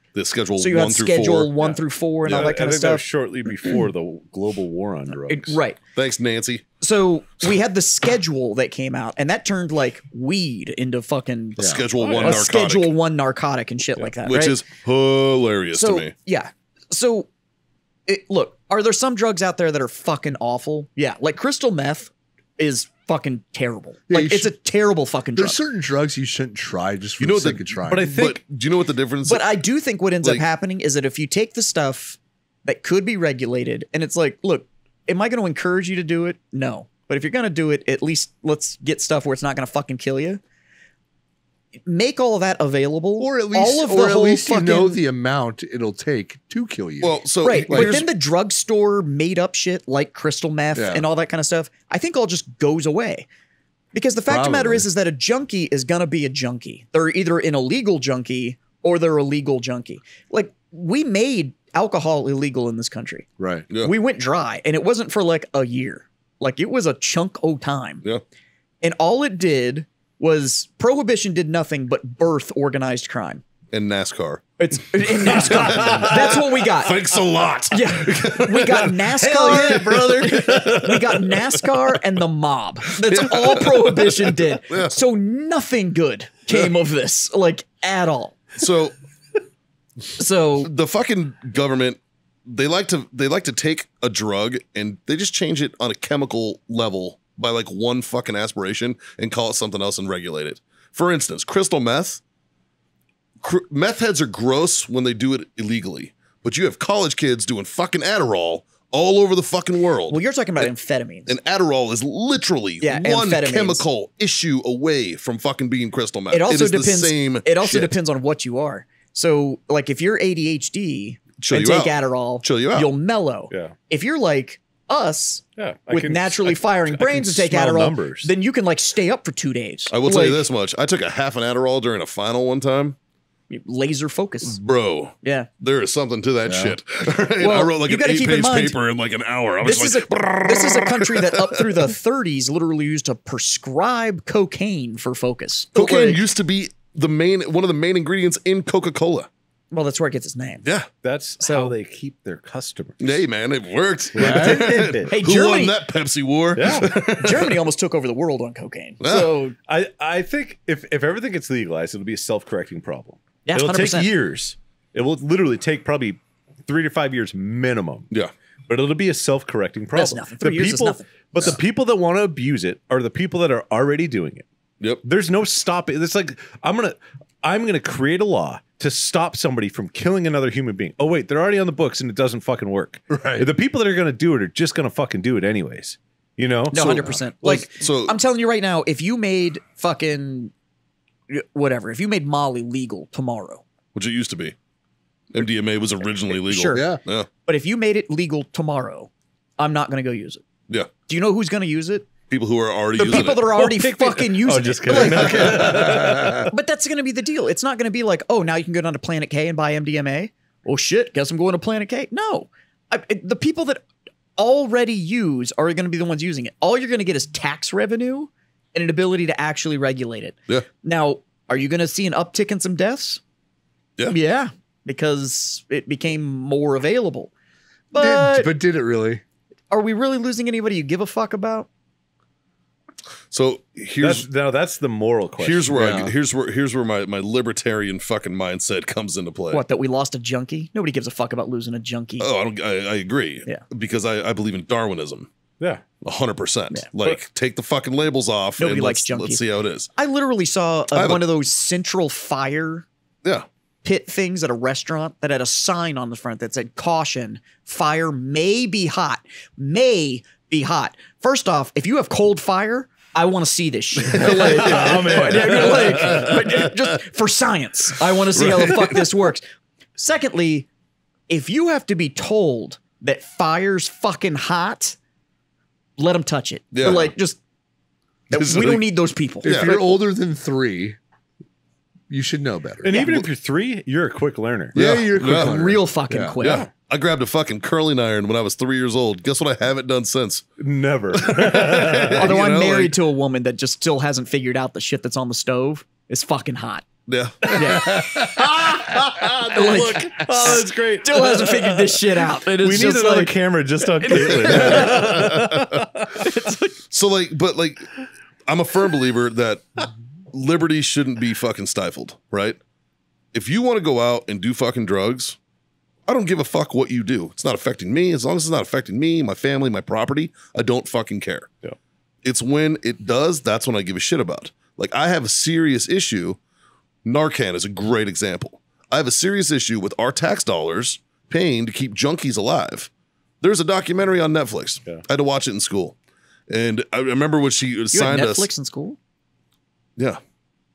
the schedule So you one had through schedule four. 1 through 4 and Yeah, all that kind of think that was stuff. shortly before the global war on drugs. It- right. Thanks, Nancy. So we had the schedule that came out, and that turned like weed into fucking A Schedule one, a narcotic, Schedule One narcotic and shit like that. which right? is hilarious so to me. yeah. So it, look, are there some drugs out there that are fucking awful? Yeah, like crystal meth is fucking terrible. Yeah, like it's should- a terrible fucking drug. There's certain drugs you shouldn't try just for You know the what the- sake of trying. but I think But do you know what the difference? But I do think what ends Like- up happening is that if you take the stuff that could be regulated, and it's like, look, am I going to encourage you to do it? No. But if you're going to do it, at least let's get stuff where it's not going to fucking kill you. Make all of that available, or at least, all of or the at whole least you know the amount it'll take to kill you. well, so right. but then the drugstore made up shit like crystal meth Yeah. and all that kind of stuff, I think all just goes away. Because the fact of the matter is, is that a junkie is gonna be a junkie. They're either an illegal junkie or they're a legal junkie. Like we made alcohol illegal in this country. right. Yeah. We went dry, and it wasn't for like a year. Like it was a chunk of time. yeah, And all it did was prohibition did nothing but birth organized crime. and NASCAR. It's in NASCAR. That's what we got. Thanks a lot. Yeah, we got NASCAR, Hell yeah, brother. we got NASCAR and the mob. That's all Prohibition did. So nothing good came of this, like at all. So So the fucking government they like to they like to take a drug and they just change it on a chemical level by like one fucking aspiration and call it something else and regulate it. For instance, crystal meth. Cr- meth heads are gross when they do it illegally, but you have college kids doing fucking Adderall all over the fucking world. well, you're talking about amphetamines. and Adderall is literally Yeah, one chemical issue away from fucking being crystal meth. it also is the depends. same it also shit. depends on what you are. So, like, if you're ADHD Chill and you take out. Adderall, Chill you out. you'll mellow. Yeah. If you're like us Yeah. With can- naturally I- firing I can brains and take Adderall, numbers. then you can like stay up for two days. I will tell you this much: I took a half an Adderall during a final one time, laser focus. bro. Yeah. There is something to that shit. Well, I wrote like you an gotta keep in eight-page paper in like an hour. I was This like, is a this is a country that up through the 30s literally used to prescribe cocaine for focus. cocaine Like, used to be the main one of the main ingredients in Coca Cola. Well, that's where it gets its name. Yeah. That's So- how they keep their customers. Hey man, it worked. Hey, Who Germany, won that Pepsi war? Yeah. Germany almost took over the world on cocaine. Yeah. So I, I think if, if everything gets legalized, it'll be a self correcting problem. Yeah, it'll 100%. take years. It will literally take probably three to five years minimum. Yeah. But it'll be a self correcting problem. That's nothing. Three years is people, nothing. But the people that want to abuse it are the people that are already doing it. Yep. There's no stopping. It's like I'm gonna I'm gonna create a law to stop somebody from killing another human being. Oh wait, they're already on the books and it doesn't fucking work. Right. The people that are gonna do it are just gonna fucking do it anyways. You know? no, So- hundred percent. Like so- I'm telling you right now, if you made fucking whatever, if you made Molly legal tomorrow, Which it used to be. MDMA was originally legal. Sure. Yeah. Yeah. but if you made it legal tomorrow, I'm not going to go use it. Yeah. Do you know who's going to use it? People who are already The using people it. that are already pick me- fucking oh, using Oh, just kidding. Like, Okay. but that's going to be the deal. It's not going to be like, oh, now you can go down to Planet K and buy MDMA. Oh shit, guess I'm going to Planet K. No, I, it- the people that already use are going to be the ones using it. All you're going to get is tax revenue and an ability to actually regulate it. Yeah. Now, are you going to see an uptick in some deaths? Yeah. Yeah, because it became more available. But, Did, but did it really? are we really losing anybody you give a fuck about? So here's That's, now that's the moral question. here's where Yeah. I here's where here's where my, my libertarian fucking mindset comes into play. What, that we lost a junkie? Nobody gives a fuck about losing a junkie. Oh, I don't. I, I agree. Yeah. Because I, I believe in Darwinism. yeah. hundred percent. Yeah. Like take the fucking labels off. Nobody and likes let's, junkies. Let's see how it is. I literally saw I a- one of those central fire Yeah. pit things at a restaurant that had a sign on the front that said caution fire may be hot may be hot first off if you have cold fire i want to see this shit like, like, just for science i want to see how the fuck this works secondly if you have to be told that fire's fucking hot let them touch it Yeah. like just Just we like- don't need those people If Yeah. you're older than three, you should know better. And even if you're three, you're a quick learner. yeah, Yeah. you're a quick Yeah. learner. real fucking Yeah. quick Yeah. I grabbed a fucking curling iron when I was three years old. Guess what? I haven't done since. Never. Although You I'm know, married like- to a woman that just still hasn't figured out the shit that's on the stove is fucking hot. Yeah. Yeah. like, look. oh, that's great. still hasn't figured this shit out. It's we need just another like, camera just on Caitlin. So like, but like, I'm a firm believer that liberty shouldn't be fucking stifled, right? If you want to go out and do fucking drugs, I don't give a fuck what you do. It's not affecting me. As long as it's not affecting me, my family, my property, I don't fucking care. Yeah. It's when it does, that's when I give a shit about. Like I have a serious issue. Narcan is a great example. I have a serious issue with our tax dollars paying to keep junkies alive. There's a documentary on Netflix. Yeah. I had to watch it in school. And I remember when she you had signed us. Netflix in school? Yeah.